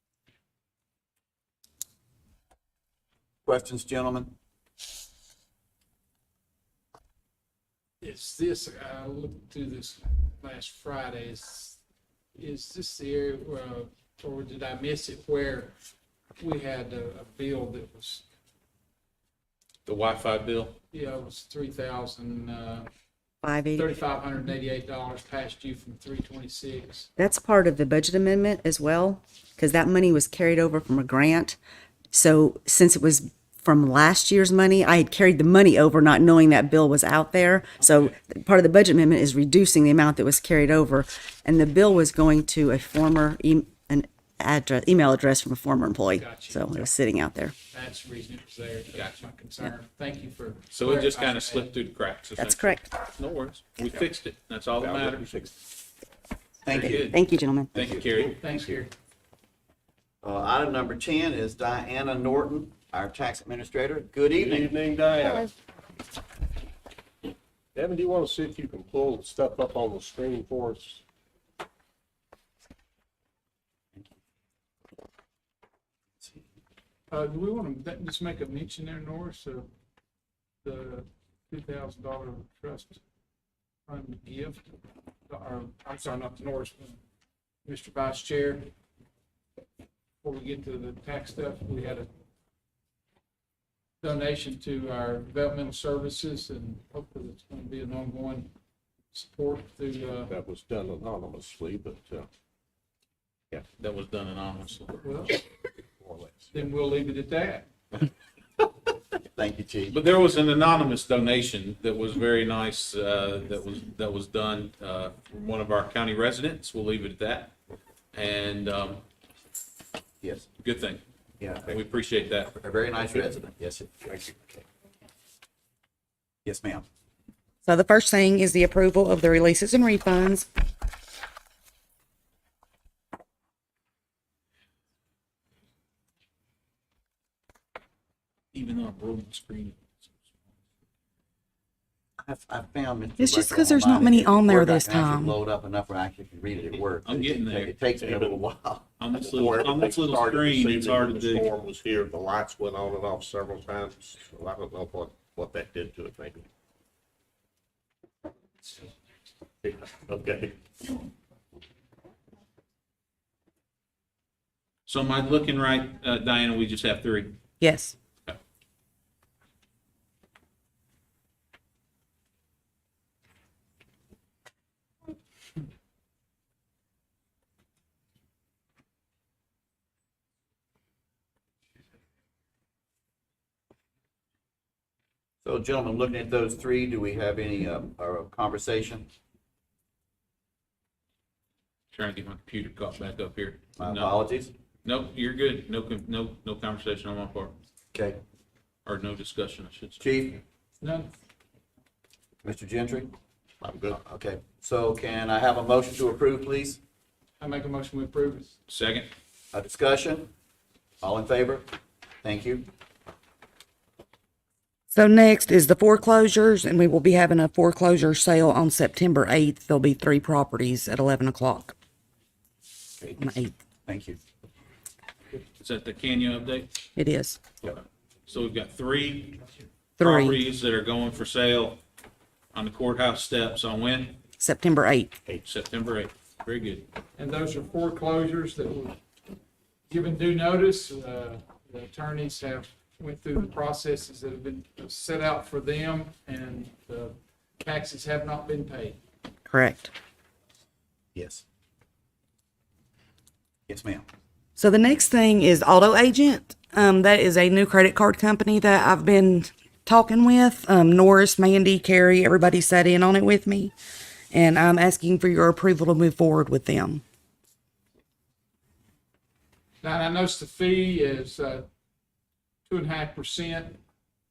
Questions, gentlemen? Is this, I looked through this last Friday, is, is this the area where, or did I miss it, where we had a, a bill that was, The Wi-Fi bill? yeah, it was three thousand, uh, 580. thirty-five hundred and eighty-eight dollars past due from three twenty-six? That's part of the budget amendment as well, because that money was carried over from a grant. So since it was from last year's money, I had carried the money over not knowing that bill was out there. So part of the budget amendment is reducing the amount that was carried over. And the bill was going to a former, e- an address, email address from a former employee. Gotcha. So it was sitting out there. That's the reason it was there, that's my concern, thank you for. So it just kind of clarifying slipped through the cracks. That's essentially. correct. No worries. We fixed it. That's all that matters. Thank Very you. good. Thank you, gentlemen. Thank you, Carrie. that. Thanks, Gary. Uh, item number ten is Diana Norton, our tax administrator. Good Good evening. evening, Diana. Devin, do you want to see if you can pull the stuff up on the screen for us? Uh, do we want to just make a mention there, Norris, of the two thousand dollar trust fund gift? Or, I'm sorry, not Norris, but Mr. Vice Chair. Before we get to the tax stuff, we had a donation to our developmental services and hopefully it's going to be an ongoing support through, uh, That was done anonymously, but, uh, That was done anonymously. well, more or less. then we'll leave it at that. Thank you, Chief. But there was an anonymous donation that was very nice, uh, that was, that was done, uh, from one of our county residents. We'll leave it at that. And, um, Yes, good thing. yeah, We appreciate that. a very nice resident. Yes, it- okay. Yes, ma'am. So the first thing is the approval of the releases and refunds. Even on a broken screen. I've, I found Mr. It's just Rucker 'cause there's not online. many If on there Word, I this can actually time. Load up enough where I actually can read it at work. I'm getting there. It takes me a little while. On this Before little, on this everything little started this screen, it's evening, hard to when do. The storm was here, the lights went on and off several times, so I don't know what, what that did to it, maybe. Okay. So am I looking right, uh, Diana? We just have three. Yes. So gentlemen, looking at those three, do we have any, um, or conversation? Trying to get my computer caught back up here. My No. apologies. Nope, you're good. No, con- no, no conversation on my part, Okay. or no discussion, I should say. Chief, None, Mr. Gentry? I'm good. Okay, so can I have a motion to approve, please? I make a motion we approve it. Second, A discussion? All in favor? Thank you. So next is the foreclosures, and we will be having a foreclosure sale on September 8th. There'll be three properties at 11 o'clock on the 8th. Thank you. is that the Canyon update? It is. So we've got three Three, properties that are going for sale on the courthouse steps on when? September 8th. September 8th. Very good. And those are foreclosures that were given due notice. Uh, The attorneys have went through the processes that have been set out for them and the taxes have not been paid. Correct. Yes. Yes, ma'am. So the next thing is Auto Agent. Um, that is a new credit card company that I've been talking with. Um, Norris, Mandy, Carrie, everybody sat in on it with me. And I'm asking for your approval to move forward with them. Now, I noticed the fee is uh, two and a half percent.